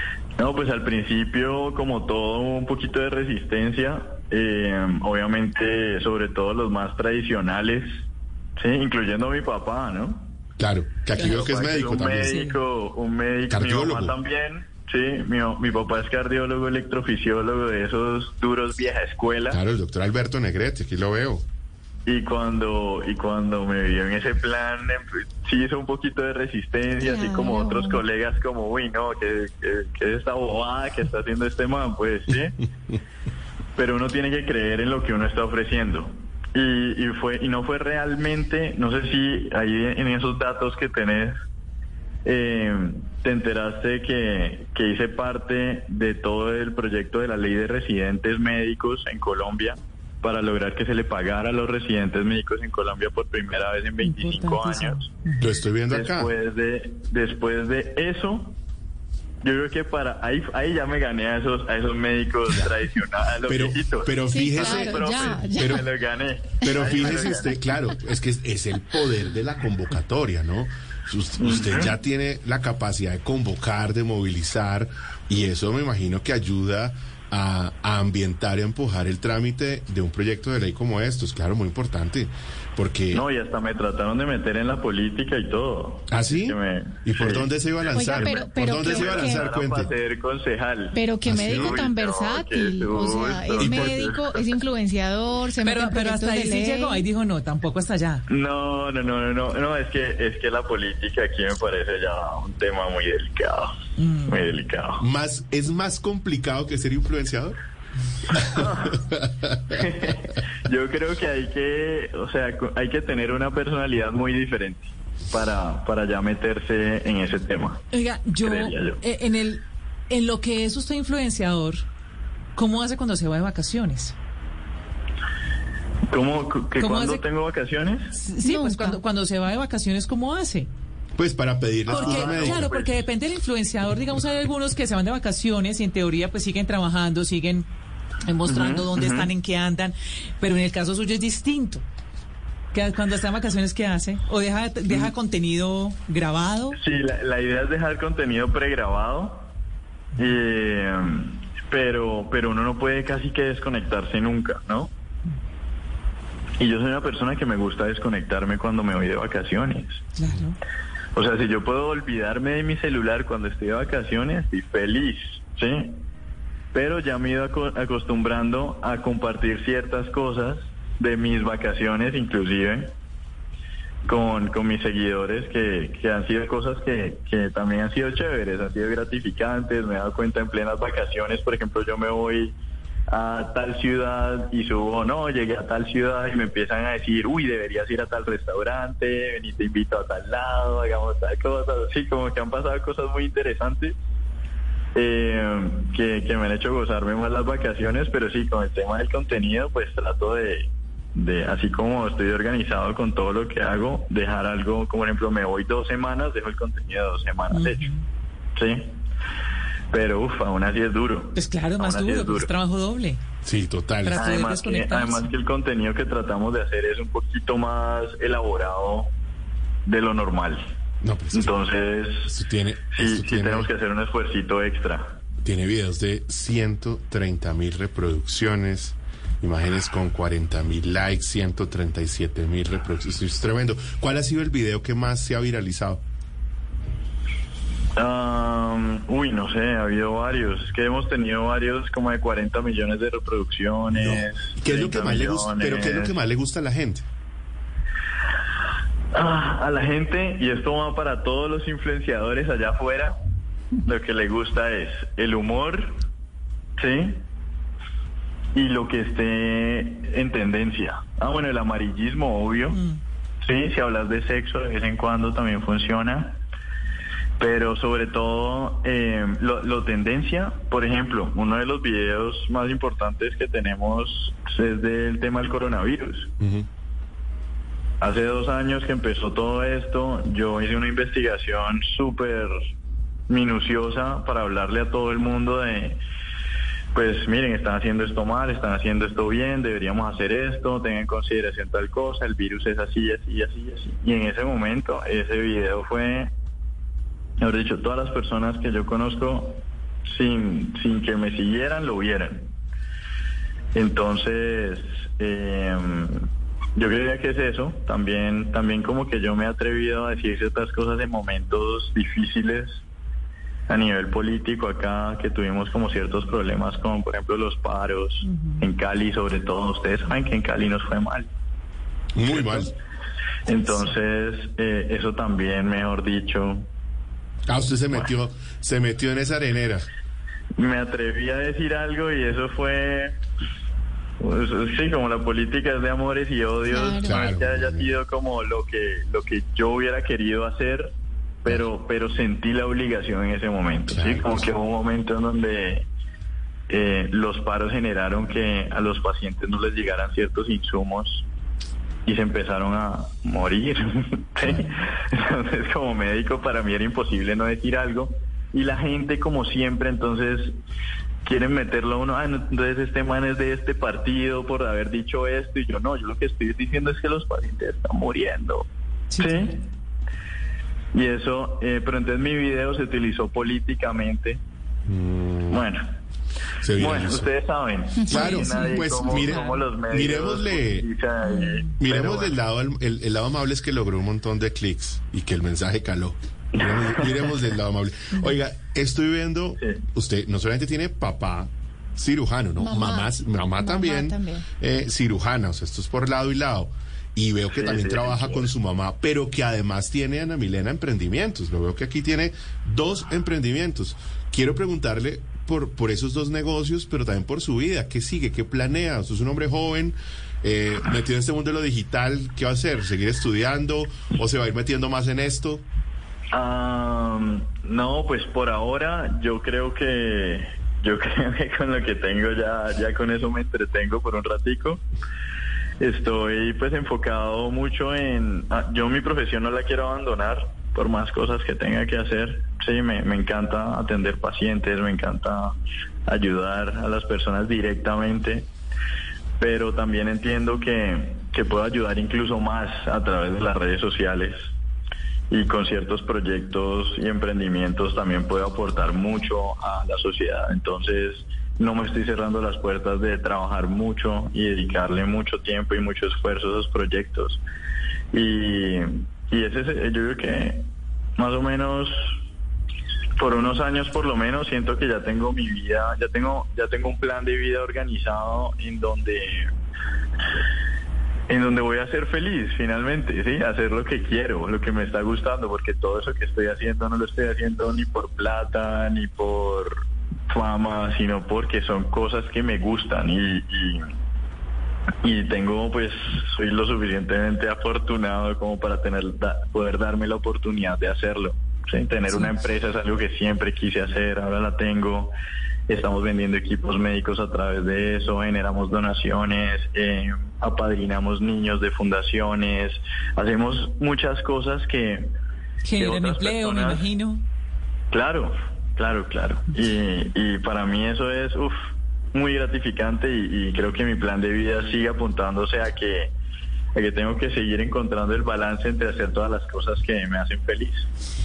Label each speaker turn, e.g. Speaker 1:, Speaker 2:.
Speaker 1: No, pues al principio, como todo, un poquito de resistencia. eh, obviamente, sobre todo los más tradicionales, sí, incluyendo a mi papá, ¿no?
Speaker 2: Claro, que aquí veo que es
Speaker 1: Mi
Speaker 2: médico
Speaker 1: un
Speaker 2: también.
Speaker 1: médico, un médico, mi
Speaker 2: Cardiólogo.
Speaker 1: mamá también. Sí, mi, mi papá es cardiólogo, electrofisiólogo de esos duros vieja escuela.
Speaker 2: Claro, el doctor Alberto Negrete, aquí lo veo.
Speaker 1: Y cuando y cuando me vio en ese plan, em, sí hizo un poquito de resistencia, así como otros colegas, como, uy, no, que, que, que esta bobada que está haciendo este man, pues sí. Pero uno tiene que creer en lo que uno está ofreciendo. Y, y fue y no fue realmente, no sé si ahí en esos datos que tenés, eh, te enteraste que, que hice parte de todo el proyecto de la ley de residentes médicos en Colombia para lograr que se le pagara a los residentes médicos en Colombia por primera vez en 25
Speaker 3: Importantísimo.
Speaker 1: años.
Speaker 2: Lo estoy viendo acá.
Speaker 1: Después de, después de eso, yo creo que para ahí, ahí ya me gané a esos, a esos médicos tradicionales, a los
Speaker 2: Pero,
Speaker 1: viejitos.
Speaker 2: pero
Speaker 4: Sí,
Speaker 2: fíjese,
Speaker 4: claro, ya, ya.
Speaker 2: Pero-
Speaker 1: me los gané.
Speaker 2: pero fíjese usted, claro, es que es, es el poder de la convocatoria, ¿no? Us- Usted ya tiene la capacidad de convocar, de movilizar, y eso me imagino que ayuda a, a ambientar y a empujar el trámite de un proyecto de ley como estos. Claro, muy importante, porque...
Speaker 1: No, y hasta me trataron de meter en la política y todo.
Speaker 2: ¿Ah, sí?
Speaker 1: Que me-
Speaker 2: ¿Y por
Speaker 1: sí.
Speaker 2: dónde se iba a lanzar?
Speaker 4: Oiga, pero-
Speaker 2: ¿Por
Speaker 4: pero
Speaker 2: dónde
Speaker 4: que-
Speaker 2: se iba a
Speaker 4: que-
Speaker 2: lanzar?
Speaker 1: Para ser concejal.
Speaker 4: Pero qué
Speaker 2: ¿Ah,
Speaker 4: médico tan
Speaker 1: no,
Speaker 4: versátil. O sea, es
Speaker 2: ¿Y por-
Speaker 4: médico, es influenciador, se mete
Speaker 3: Pero,
Speaker 4: en
Speaker 3: pero hasta ahí sí llegó. Ahí dijo, no, tampoco hasta allá.
Speaker 1: No, no, no, no, no, no, es que es que la política aquí me parece ya un tema muy delicado,
Speaker 3: Mm.
Speaker 1: muy delicado.
Speaker 2: Más, ¿Es más complicado que ser influenciador?
Speaker 1: Yo creo que hay que, o sea, hay que tener una personalidad muy diferente para para ya meterse en ese tema.
Speaker 3: Oiga, yo,
Speaker 1: yo.
Speaker 3: eh, en el en lo que es usted influenciador, ¿cómo hace cuando se va de vacaciones?
Speaker 1: ¿Cómo que
Speaker 3: ¿Cómo
Speaker 1: cuando
Speaker 3: hace-
Speaker 1: tengo vacaciones?
Speaker 3: Sí, pues cuando, cuando se va de vacaciones, ¿cómo hace?
Speaker 2: Pues para pedir la
Speaker 3: Porque,
Speaker 2: excusa médica.
Speaker 3: claro, porque depende del influenciador, digamos, hay algunos que se van de vacaciones y en teoría pues siguen trabajando, siguen mostrando dónde están, en qué andan, pero en el caso suyo es distinto. ¿Qué- Cuando está en vacaciones, ¿qué hace? ¿O deja, deja contenido grabado?
Speaker 1: Sí, la, la idea es dejar contenido pregrabado, eh, pero, pero uno no puede casi que desconectarse nunca, ¿no? Y yo soy una persona que me gusta desconectarme cuando me voy de vacaciones.
Speaker 3: Claro.
Speaker 1: O sea, si yo puedo olvidarme de mi celular cuando estoy de vacaciones, estoy feliz, ¿sí? Pero ya me he ido aco- acostumbrando a compartir ciertas cosas de mis vacaciones, inclusive, con, con mis seguidores, que, que han sido cosas que, que también han sido chéveres, han sido gratificantes. Me he dado cuenta en plenas vacaciones, por ejemplo, yo me voy a tal ciudad y subo, no, llegué a tal ciudad y me empiezan a decir, uy, deberías ir a tal restaurante, vení, te invito a tal lado, hagamos tal cosa, así como que han pasado cosas muy interesantes eh, que, que me han hecho gozarme más las vacaciones, pero sí, con el tema del contenido, pues trato de, de, así como estoy organizado con todo lo que hago, dejar algo, como por ejemplo, me voy dos semanas, dejo el contenido de dos semanas hecho, ¿sí? Pero uff, aún así es duro.
Speaker 3: Pues claro, más duro, pues es trabajo doble.
Speaker 2: Sí, total.
Speaker 3: Para- poder
Speaker 1: Además que,
Speaker 3: desconectarse.
Speaker 1: además que el contenido que tratamos de hacer es un poquito más elaborado de lo normal.
Speaker 2: No, pues
Speaker 1: Entonces,
Speaker 2: esto tiene,
Speaker 1: sí,
Speaker 2: esto
Speaker 1: sí
Speaker 2: tiene,
Speaker 1: tenemos que hacer un esfuercito extra.
Speaker 2: tiene videos de 130 mil reproducciones, imágenes con 40 mil likes, 137 mil reproducciones. Esto es tremendo. ¿Cuál ha sido el video que más se ha viralizado?
Speaker 1: Am, uy, no sé, ha habido varios. Es que hemos tenido varios como de 40 millones de reproducciones.
Speaker 2: ¿Qué es lo que
Speaker 1: 30
Speaker 2: más le gusta? Pero ¿qué es lo que más le gusta a la gente?
Speaker 1: Ah, a la gente, y esto va para todos los influenciadores allá afuera, lo que le gusta es el humor, ¿sí? Y lo que esté en tendencia. Ah, bueno, el amarillismo, obvio. Sí, si hablas de sexo, de vez en cuando también funciona. Pero sobre todo, eh, lo, lo tendencia, por ejemplo, uno de los videos más importantes que tenemos es del tema del coronavirus. Hace dos años que empezó todo esto, yo hice una investigación súper minuciosa para hablarle a todo el mundo de, pues miren, están haciendo esto mal, están haciendo esto bien, deberíamos hacer esto, tengan en consideración tal cosa, el virus es así, así, así, así. Y en ese momento, ese video fue, mejor dicho, todas las personas que yo conozco, sin, sin que me siguieran, lo vieran. Entonces, eh, yo creía que es eso. También, también como que yo me he atrevido a decir ciertas cosas en momentos difíciles a nivel político acá, que tuvimos como ciertos problemas con, por ejemplo, los paros en Cali, sobre todo. Ustedes saben que en Cali nos fue mal.
Speaker 2: Muy mal.
Speaker 1: Entonces, eh, eso también, mejor dicho,
Speaker 2: Ah, usted se metió, se metió en esa arenera.
Speaker 1: me atreví a decir algo y eso fue pues, sí como la política es de amores y odios
Speaker 4: Claro.
Speaker 1: que haya sido como lo que lo que yo hubiera querido hacer pero, pero sentí la obligación en ese momento, ¿sí? Como que hubo un momento en donde eh, los paros generaron que a los pacientes no les llegaran ciertos insumos y se empezaron a morir. ¿sí? Entonces, como médico, para mí era imposible no decir algo. Y la gente, como siempre, entonces quieren meterlo a uno, ah, entonces este man es de este partido por haber dicho esto. Y yo no, yo lo que estoy diciendo es que los pacientes están muriendo.
Speaker 3: Sí.
Speaker 1: ¿Sí? Y eso, eh, pero entonces mi video se utilizó políticamente.
Speaker 2: Mm,
Speaker 1: Bueno,
Speaker 2: se
Speaker 1: bueno, ustedes saben.
Speaker 2: Claro, pues,
Speaker 1: cómo-
Speaker 2: mire-
Speaker 1: cómo los medios
Speaker 2: miremosle- Miremos
Speaker 1: bueno.
Speaker 2: lado, el, el lado amable es que logró un montón de clics y que el mensaje caló. Miremos, miremos del lado amable. Oiga, estoy viendo,
Speaker 1: Sí.
Speaker 2: usted no solamente tiene papá cirujano, ¿no?
Speaker 4: Mamá.
Speaker 2: mamá, mamá también,
Speaker 4: también.
Speaker 2: eh, cirujana, o sea, esto es por lado y lado. Y veo que
Speaker 1: Sí,
Speaker 2: también
Speaker 1: sí,
Speaker 2: trabaja
Speaker 1: sí.
Speaker 2: con su mamá, pero que además tiene Ana Milena emprendimientos. Lo veo que aquí tiene dos emprendimientos. Quiero preguntarle por, por esos dos negocios, pero también por su vida. ¿Qué sigue? ¿Qué planea? Usted es un hombre joven, eh, metido en este mundo de lo digital. ¿Qué va a hacer? ¿Seguir estudiando o se va a ir metiendo más en esto?
Speaker 1: Am, no, pues por ahora yo creo que yo creo que con lo que tengo ya ya con eso me entretengo por un ratico. Estoy pues enfocado mucho en ah, yo mi profesión no la quiero abandonar por más cosas que tenga que hacer. Sí, me, me encanta atender pacientes, me encanta ayudar a las personas directamente pero también entiendo que, que puedo ayudar incluso más a través de las redes sociales y con ciertos proyectos y emprendimientos también puedo aportar mucho a la sociedad. Entonces, no me estoy cerrando las puertas de trabajar mucho y dedicarle mucho tiempo y mucho esfuerzo a esos proyectos. Y, y ese es, yo creo que más o menos por unos años por lo menos siento que ya tengo mi vida, ya tengo, ya tengo un plan de vida organizado en donde en donde voy a ser feliz finalmente, sí, hacer lo que quiero, lo que me está gustando, porque todo eso que estoy haciendo no lo estoy haciendo ni por plata, ni por fama, sino porque son cosas que me gustan y, y, y tengo pues soy lo suficientemente afortunado como para tener da- poder darme la oportunidad de hacerlo. ¿sí? Tener una empresa es algo que siempre quise hacer, ahora la tengo. Estamos vendiendo equipos médicos a través de eso, generamos donaciones, eh, apadrinamos niños de fundaciones, hacemos muchas cosas que...
Speaker 3: Generan empleo, me
Speaker 1: personas-
Speaker 3: imagino.
Speaker 1: Claro, claro, claro. Y, y para mí eso es uf, muy gratificante y, y creo que mi plan de vida sigue apuntándose a que, tengo que seguir encontrando el balance entre hacer todas las cosas que me hacen feliz.